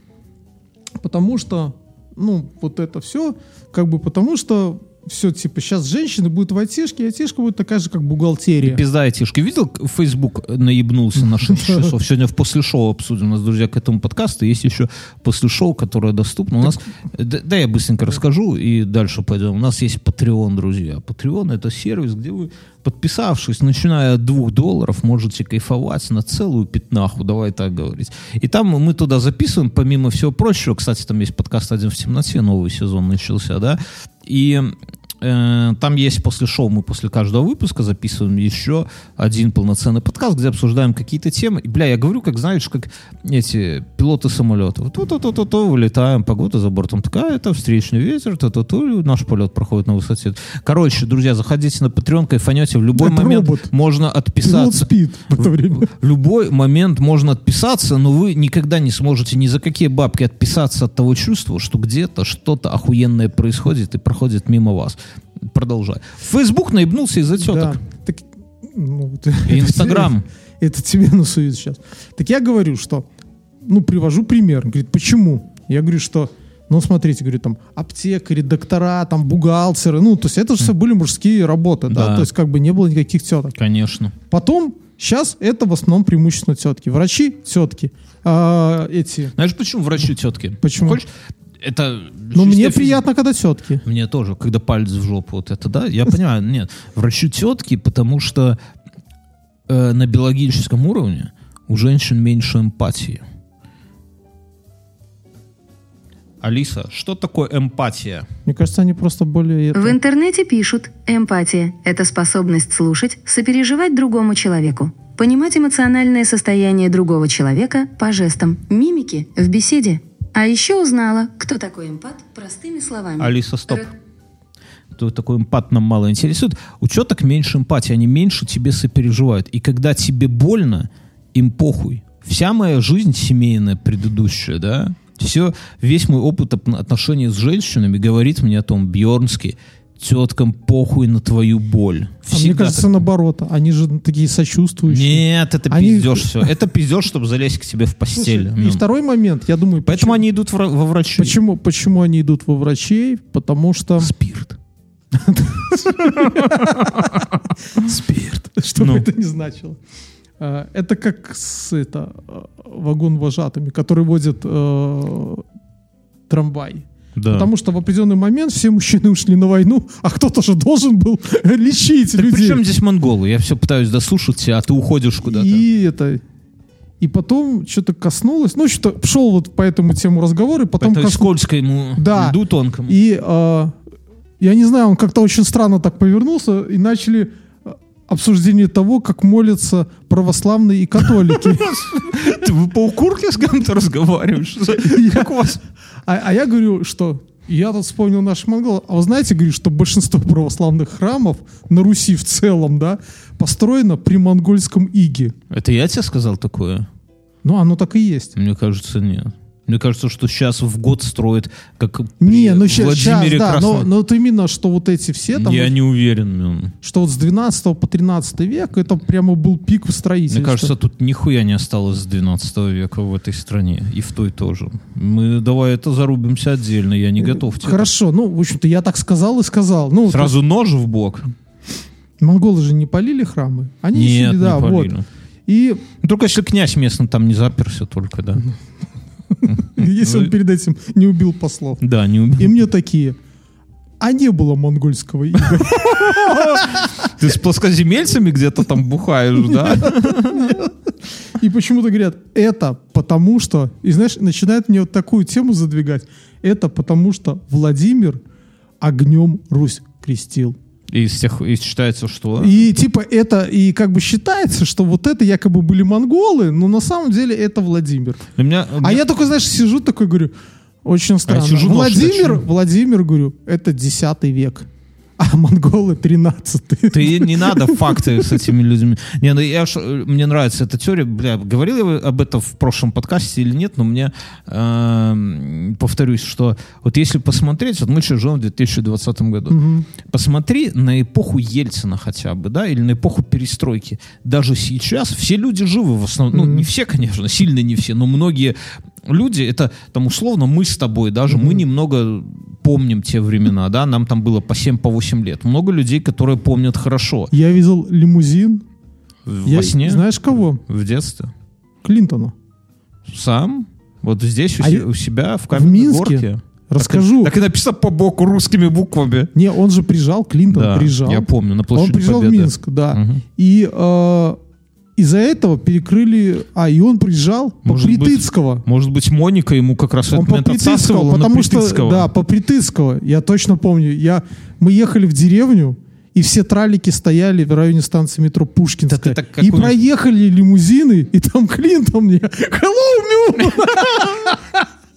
потому что, ну, вот это все, как бы потому что все, типа, сейчас женщины будут в айтишке, и айтишка будет такая же, как бухгалтерия. Пизда айтишки. Видел, Facebook наебнулся на 6 часов? Сегодня в после шоу обсудим. У нас, друзья, к этому подкасту есть еще после шоу, которое доступно. У нас, да, я быстренько расскажу и дальше пойдем. У нас есть Patreon, друзья. Patreon — это сервис, где вы, подписавшись, начиная от 2 долларов, можете кайфовать на целую пятнаху, давай так говорить. И там мы туда записываем, помимо всего прочего, кстати, там есть подкаст «Один в темноте», новый сезон начался, да, и там есть после шоу, мы после каждого выпуска записываем еще один полноценный подкаст, где обсуждаем какие-то темы. И, бля, я говорю, как, знаешь, как эти пилоты самолета. Вот то-то-то-то, вылетаем, погода за бортом такая-то, встречный ветер, то-то-то, наш полет проходит на высоте. Короче, друзья, заходите на Patreon, кайфанете, в любой Это момент робот. можно Пилот отписаться. спит в это время. В любой момент можно отписаться, но вы никогда не сможете ни за какие бабки отписаться от того чувства, что где-то что-то охуенное происходит и проходит мимо вас. Продолжай. Facebook наебнулся из-за теток. Да. Так, ну, Инстаграм. Это тебе насуют сейчас. Так я говорю, что, ну, привожу пример. Говорит, почему? Я говорю, что, ну, смотрите, говорю, там, аптекари, доктора, там, бухгалтеры, ну, то есть это же все были мужские работы, да, Да. то есть как бы не было никаких теток. Конечно. Потом, сейчас это в основном преимущественно тетки. Врачи, тетки. А, эти, Знаешь, почему врачи тетки? Почему? Хочешь? Это ну, мне чисто физи- приятно, когда тетки. Мне тоже, когда палец в жопу, вот это, да, я понимаю, нет, врачи тетки, потому что э, на биологическом уровне у женщин меньше эмпатии. Алиса, что такое эмпатия? Мне кажется, они просто более... это- В интернете пишут, эмпатия – это способность слушать, сопереживать другому человеку, понимать эмоциональное состояние другого человека по жестам, мимике, в беседе. А еще узнала, кто такой эмпат, простыми словами. Алиса, стоп. Р- Кто такой эмпат нам мало интересует. У четок меньше эмпатии, они меньше тебе сопереживают. И когда тебе больно, им похуй. Вся моя жизнь семейная предыдущая, да, все, весь мой опыт оп- отношений с женщинами говорит мне о том, Бьернский, теткам похуй на твою боль. А мне кажется, так. наоборот. Они же такие сочувствующие. Нет, это Они- пиздеж все. Это пиздеж, чтобы залезть к тебе в постель. Слушай, и Ну. второй момент, я думаю, Поэтому почему, они идут вра- во врачи. почему, почему они идут во врачей? Потому что... Спирт. Спирт. Что Ну. бы это ни значило. А, Это как с это, э, вагон вожатыми, который водит э, трамвай. Да. Потому что в определенный момент все мужчины ушли на войну, а кто-то же должен был лечить Так людей. при чем здесь монголы? Я все пытаюсь дослушать тебя, а ты уходишь куда-то. И это... И потом что-то коснулось, ну, что-то шел вот по этому тему разговор, и потом Это коснулось- скользкому Да. льду тонкому. И э, я не знаю, он как-то очень странно так повернулся, и начали обсуждение того, как молятся православные и католики. Ты вы по укурке с кем-то разговариваешь? Как у вас? А а я говорю, что я тут вспомнил наш монгол. А вы знаете, говорю, что большинство православных храмов на Руси в целом, да, построено при монгольском иге. Это я тебе сказал такое? Ну, оно так и есть. Мне кажется, нет. Мне кажется, что сейчас в год строят, как Не, ну сейчас, Владимире да, но, Красном. но вот именно, что вот эти все там, Я вот, не уверен. что вот с 12 по 13 век, это прямо был пик в строительстве. Мне кажется, тут нихуя не осталось с 12 века в этой стране. И в той тоже. Мы давай это зарубимся отдельно. Я не готов тебе. Хорошо, ну, в общем-то, я так сказал и сказал. Ну, Сразу нож в бок? Монголы же не полили храмы. Они Нет, сидели, да, не вот. полили. И Ну, только если князь местный там не заперся только, да. если он перед этим не убил послов. Да, не убил. И мне такие, а не было монгольского ига. Ты с плоскоземельцами где-то там бухаешь, да? И почему-то говорят, это потому что... И знаешь, начинает мне вот такую тему задвигать. Это потому что Владимир огнем Русь крестил. Из тех, и считается, что... И типа это, и как бы считается, что вот это якобы были монголы, но на самом деле это Владимир. У меня, у А меня- я такой, знаешь, сижу такой, говорю, очень странно. сижу, нож Владимир. Владимир, говорю, это 10 век, а монголы 13 Ты не надо факты с этими людьми. Не, ну я ж, э, мне нравится эта теория. Бля, говорил я об этом в прошлом подкасте или нет, но мне эм, повторюсь, что вот если посмотреть, вот мы сейчас живем в 2020 году, посмотри на эпоху Ельцина хотя бы, да, или на эпоху перестройки. Даже сейчас все люди живы в основном, ну не все, конечно, сильно не все, но многие люди, это там условно мы с тобой даже, мы немного помним те времена, да, нам там было по 7, по 8 лет. Много людей, которые помнят хорошо. Я видел лимузин. В- Я- Во сне? Знаешь кого? В детстве? Клинтона. Сам? Вот здесь у, А се- я- у себя, в в каменной Минске? горке? Расскажу. Так, и написано по боку русскими буквами. Не, он же приезжал, Клинтон Да, приезжал. я помню, на Он площади приезжал Победы. в Минск, да. Мгм. И э, из-за этого перекрыли... А, и он приезжал по Может быть, Притыцкого. Может быть, Моника ему как раз Он этот по момент Притыцкого, отсасывала потому что... Да, по Притыцкого. Я точно помню. Я, мы ехали в деревню, и все тралики стояли в районе станции метро Пушкинская. Да и проехали лимузины, и там Клинтон мне «Hello, Мю!»